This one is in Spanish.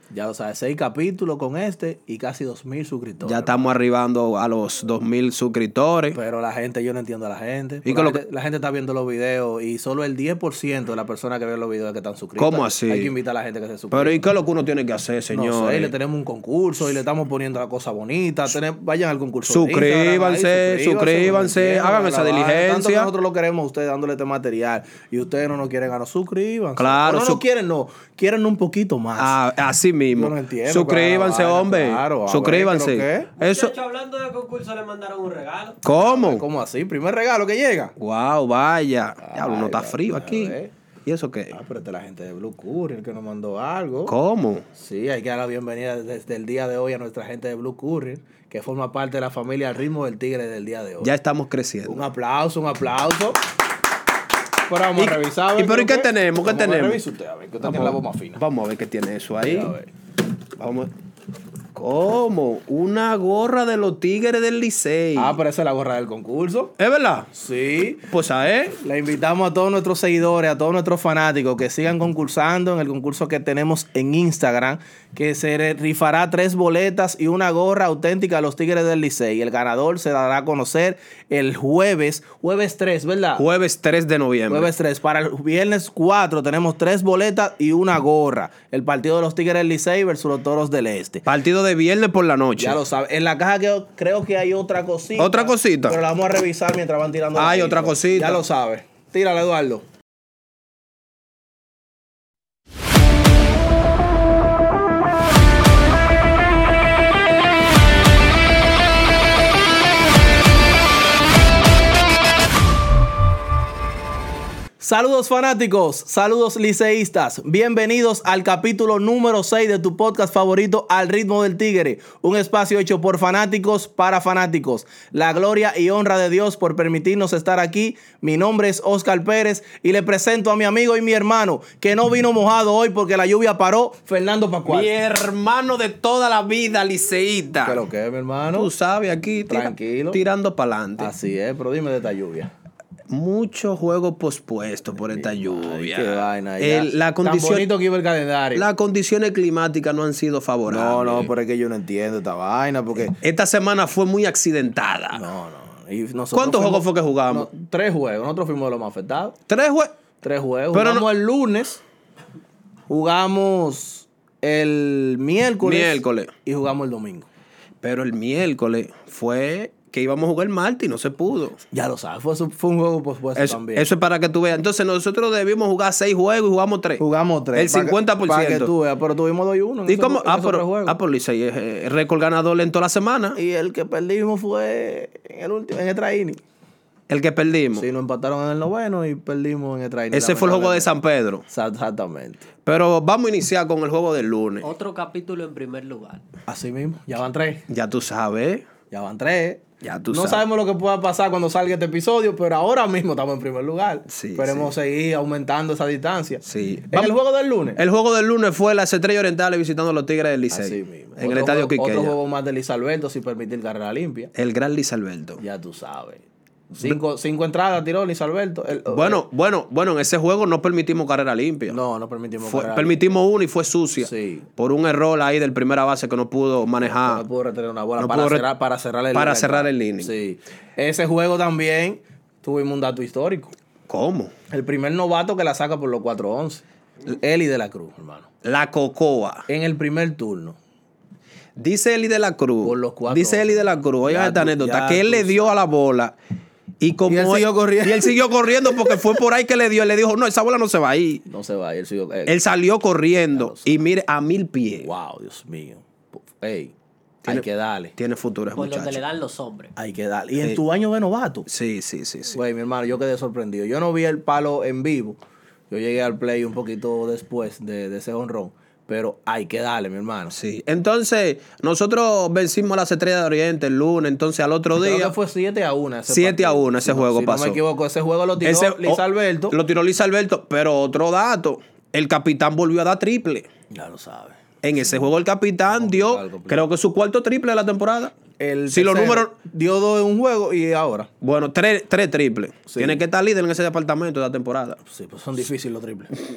Ya lo sabes, seis capítulos con este y casi dos mil suscriptores. ya estamos arribando a los 2.000 suscriptores. Pero la gente, yo no entiendo a la gente. Y Porque con la, lo gente la gente está viendo los videos y solo el 10% de las personas que ven los videos es que están suscritas. ¿Cómo así? Hay que invitar a la gente que se suscriba. Pero ¿y qué es lo que uno tiene que hacer, No sé, señor? le tenemos un concurso y le estamos poniendo la cosa bonita. Tenem- vayan al concurso. de Instagram ahí, Suscríbanse, suscríbanse, entiendan, hagan esa la vaina. Tanto que diligencia. nosotros lo queremos a ustedes dándole este material y ustedes no nos quieren a nosotros, suscríbanse. Claro, O no su- nos quieren, no. Quieren un poquito más. Ah, así mismo. Yo no entiendo, suscríbanse, claro, hombre. claro, a ver, suscríbanse. ¿pero Eso. Muchacho, hablando de concurso, le mandaron un regalo. ¿Cómo? Ah, ¿Cómo así? Primer regalo que llega. Wow, vaya. Ya uno Ay, está va- frío a aquí. ver. ¿Y eso qué? Ah, pero esta es la gente de Blue Curry, el que nos mandó algo. ¿Cómo? Sí, hay que dar la bienvenida desde el día de hoy a nuestra gente de Blue Curry, que forma parte de la familia Ritmo del Tigre del día de hoy. Ya estamos creciendo. Un aplauso, un aplauso. Pero vamos ¿Y- a revisar. a ver y pero y lo qué que- tenemos? ¿Qué Vamos a ver, tenemos? revisa usted, a ver, que usted tiene la voz más fina. Vamos a ver qué tiene eso ahí. A ver. Vamos. ¿Cómo? Una gorra de los tigres del Licey. Ah, pues. pero esa es la gorra del concurso. ¿Es verdad? Sí. Pues a él. Le invitamos a todos nuestros seguidores, a todos nuestros fanáticos que sigan concursando en el concurso que tenemos en Instagram, que se re- rifará tres boletas y una gorra auténtica a los Tigres del Licey. El ganador se dará a conocer el jueves, jueves 3, ¿verdad? Jueves 3 de noviembre. Jueves 3. Para el viernes 4 tenemos tres boletas y una gorra. El partido de los Tigres del Licey versus los Toros del Este. Partido de viernes por la noche. Ya lo sabes. En la caja que, creo que hay otra cosita. ¿Otra cosita? Pero la vamos a revisar mientras van tirando. Hay la otra película. cosita. Ya lo sabes. Tírala, Eduardo. Saludos fanáticos, saludos liceístas, bienvenidos al capítulo número 6 de tu podcast favorito Al ritmo del tigre, un espacio hecho por fanáticos para fanáticos. La gloria y honra de Dios por permitirnos estar aquí. Mi nombre es Oscar Pérez y le presento a mi amigo y mi hermano que no vino mojado hoy porque la lluvia paró, Fernando Pascual. Mi hermano de toda la vida, liceíta. ¿Qué lo que es, mi hermano? Tú sabes, aquí tira- Tranquilo. tirando para adelante. Así es, pero dime de esta lluvia. Mucho juego pospuesto por esta lluvia. Qué vaina. ya. El- la Tan condición- bonito que iba el calendario. las condiciones climáticas no han sido favorables. No, no, pero es que yo no entiendo esta vaina porque... Esta semana fue muy accidentada. No, no. Y nosotros Ah, ¿Cuántos fuimos- juegos fue que jugamos? no, tres juegos. Nosotros fuimos los más afectados. Tres juegos. Tres juegos. Pero jugamos el lunes, jugamos el miércoles. Miércoles. Y jugamos el domingo. Pero el miércoles fue que íbamos a jugar el martes y no se pudo. Ya lo sabes, fue, su- fue un juego pospuesto Eso, también. eso es para que tú veas. Entonces nosotros debimos jugar seis juegos y jugamos tres. Jugamos tres. El pa' que- 50%. pa' que tú veas, pero tuvimos dos y uno. en ¿Y esos- cómo? en Ah, esos tres pero, juegos. ah, pero Licey es eh, récord ganador en toda la semana. Y el que perdimos fue en el último, en extra inning. El que perdimos. Sí, nos empataron en el noveno y perdimos en extra inning. Ese fue el juego de San Pedro. San Exactamente. Pero vamos a iniciar con el juego del lunes. Otro capítulo en primer lugar. Así mismo. Ya van tres. Ya tú sabes. Ya van tres. Ya tú no sabes. sabemos lo que pueda pasar cuando salga este episodio, pero ahora mismo estamos en primer lugar. Sí, Esperemos seguir aumentando esa distancia. Sí. En Vamos- el juego del lunes. El juego del lunes fue las estrellas orientales visitando a los Tigres del Licey. Así mismo. En el Otro estadio juego- Otro Quiqueya. juego más de Liz Alberto sin permitir carrera limpia. El gran Liz Alberto. Ya tú sabes. Cinco, cinco entradas tiró Liz Alberto. El- oh, Bueno, bueno, bueno, en ese juego no permitimos carrera limpia. eh. No, no permitimos Fue- carrera permitimos una y fue sucia. Sí. Por un error ahí del primera base que no pudo limpia. manejar. No pudo retener una bola Ah. No para, pudo re- cerrar, para cerrar el para inning. cerrar el inning. Sí. Ese juego también tuvimos un dato histórico. ¿Cómo? El primer novato que la saca por los 4-11. Eli de la Cruz, hermano. La Cocoa. En el primer turno. Dice Eli de la Cruz. Por los cuatro. Dice Eli de la Cruz. Oigan Ya esta tú- anécdota. ya Que él tú le dio a la bola. Y como Y él siguió corriendo. y él siguió corriendo porque fue por ahí que le dio. Él le dijo, no, esa bola no se va ahí. No se va, él siguió. eh, Él salió corriendo. lo sabes. Y mire, a mil pies. Wow, Dios mío. Ey, Tiene- hay que darle. Tiene futuro ese Por lo que le muchacho. dan los hombres. Hay que darle. Y en tu año de novato. Sí, sí, sí, sí. Güey, mi hermano, yo quedé sorprendido. Yo no vi el palo en vivo. Yo llegué al play un poquito después de, de ese honrón. Pero hay que darle, mi hermano. Sí. Entonces, nosotros vencimos a las estrellas de Oriente el lunes. Entonces, al otro Creo día. que fue 7 a 1. 7 a uno ese juego si pasó. No me equivoco, ese juego lo tiró Ese- Liz oh, Alberto. Lo tiró Liz Alberto. Pero otro dato: el capitán volvió a dar triple. Ya lo sabes. En ese juego, el capitán dio, complicado. creo que su cuarto triple de la temporada. el Si los tercero números- dio dos en un juego y ahora. Bueno, tres, tres triples. Tiene que estar líder en ese departamento de la temporada. Sí, pues son difíciles los triples.